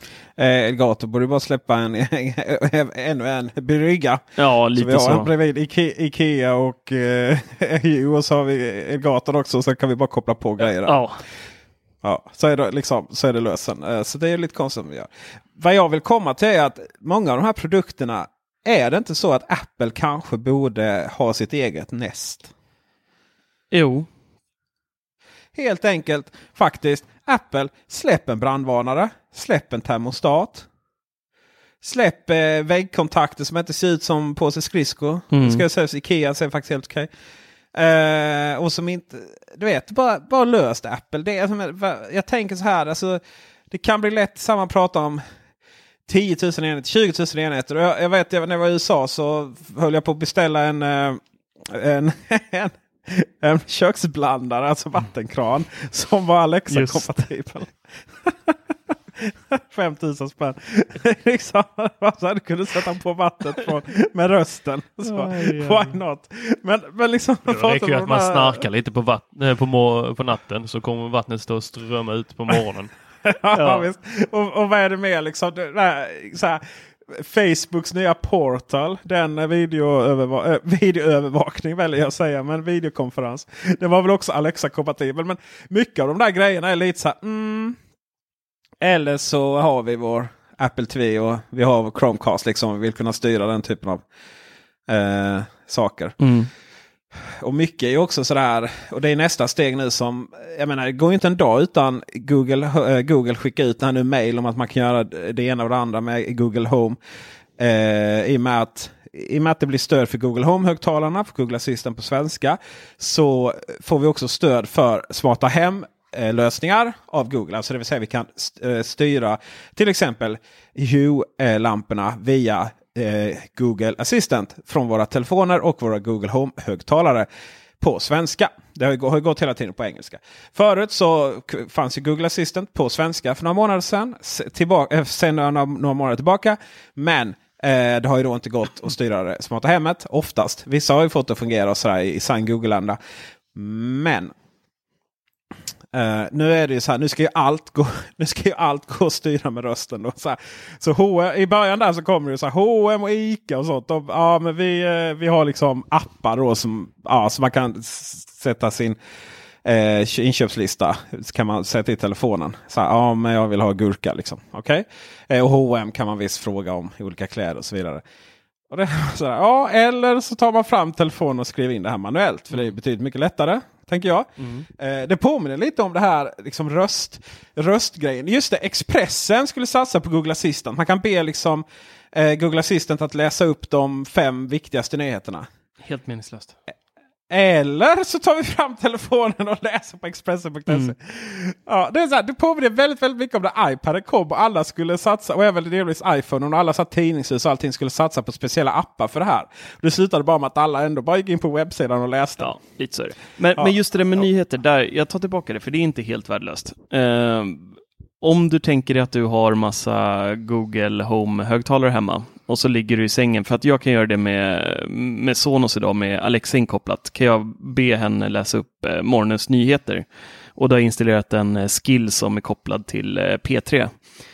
eh, Elgato borde bara släppa en, ännu en brygga. Ja, Så lite vi har så. en bredvid Ike, Ikea och eh, och så har vi Elgato också. Så kan vi bara koppla på grejer. Ja, Ja, så är det, liksom, så är det lösen. Eh, Så det är lite konstigt. Vi gör. Vad jag vill komma till är att många av de här produkterna är det inte så att Apple kanske borde ha sitt eget Nest? Jo. Helt enkelt faktiskt. Apple, släpp en brandvarnare. Släpp en termostat. Släpp eh, väggkontakter som inte ser ut som påse skridskor. Mm. Det ska jag säga, Ikea ser faktiskt helt okej. Eh, och som inte, du vet, bara, bara löst Apple. Det är, som- jag tänker så här, alltså, det kan bli lätt samma prata om 10 000 enheter, 20 000 enheter. Jag, jag vet, jag, när jag var i USA så höll jag på att beställa en, eh, en, en, en köksblandare, alltså vattenkran, som var Alexa-kompatibel. 5000 spänn. liksom, så du kunde sätta på vattnet på, med rösten. Så, why not? Men, men liksom, Det räcker ju att man här- snarkar lite på, vatt- eh, på, må- på natten så kommer vattnet stå och strömma ut på morgonen. ja, visst. Och, och vad är det mer liksom? Det, där, så här, Facebooks nya portal, den videoöverva- äh, videoövervakning väljer jag att säga, men videokonferens. Det var väl också Alexa-kompatibel. Men mycket av de där grejerna är lite så här, mm. Eller så har vi vår Apple TV och vi har Chromecast liksom. Vi vill kunna styra den typen av eh, saker. Mm. Och mycket är också sådär, och det är nästa steg nu som, jag menar det går ju inte en dag utan Google, eh, Google skickar ut det här nu mail om att man kan göra det ena och det andra med Google Home. Eh, i, och med att, I och med att det blir stöd för Google Home-högtalarna, för Google Assistant på svenska, så får vi också stöd för smarta hem-lösningar eh, av Google. Alltså det vill säga vi kan eh, styra till exempel Hue-lamporna via eh, Google Assistant från våra telefoner och våra Google Home-högtalare på svenska. Det har ju har ju gått hela tiden på engelska. Förut så fanns ju Google Assistant på svenska för några månader sedan. Tillbaka, eh, sen några, några månader tillbaka. Men eh, det har ju då inte gått att styra det smarta hemmet oftast. Vissa har ju fått det att fungera och sådär i sann Google-anda. Men Uh, nu är det ju så här, nu ska ju allt gå, nu ska ju allt gå att styra med rösten. Då, så här. så H&M, I början där så kommer det så här, H&M och Ica och sånt. De, ja, men vi, eh, vi har liksom appar då som, ja, som man kan sätta sin eh, inköpslista. Så kan man sätta i telefonen. Så här, ja, men jag vill ha gurka. Liksom. Okay? Eh, och H&M kan man visst fråga om i olika kläder och så vidare. Och det, så här, ja, eller så tar man fram telefonen och skriver in det här manuellt. För det är betydligt mycket lättare. Tänker jag. Mm. Eh, det påminner lite om det här liksom röst, röstgrejen. Just det, Expressen skulle satsa på Google Assistant. Man kan be liksom, eh, Google Assistant att läsa upp de fem viktigaste nyheterna. Helt meningslöst. Eller så tar vi fram telefonen och läser på Expressen.se. Mm. Ja, det, är så här, det påminner väldigt, väldigt mycket om när iPaden kom och alla skulle satsa, och även delvis iPhone och alla satt tidningshus och allting skulle satsa på speciella appar för det här. Det slutade bara med att alla ändå bara gick in på webbsidan och läste. Ja, lite så. Men, Ja. men just det där med nyheter, där, jag tar tillbaka det, för det är inte helt värdelöst. Eh, om du tänker dig att du har massa Google Home-högtalare hemma och så ligger du i sängen, för att jag kan göra det med, med Sonos idag med Alexa inkopplat, kan jag be henne läsa upp eh, morgonens nyheter. Och då har jag installerat en eh, skill som är kopplad till eh, P3.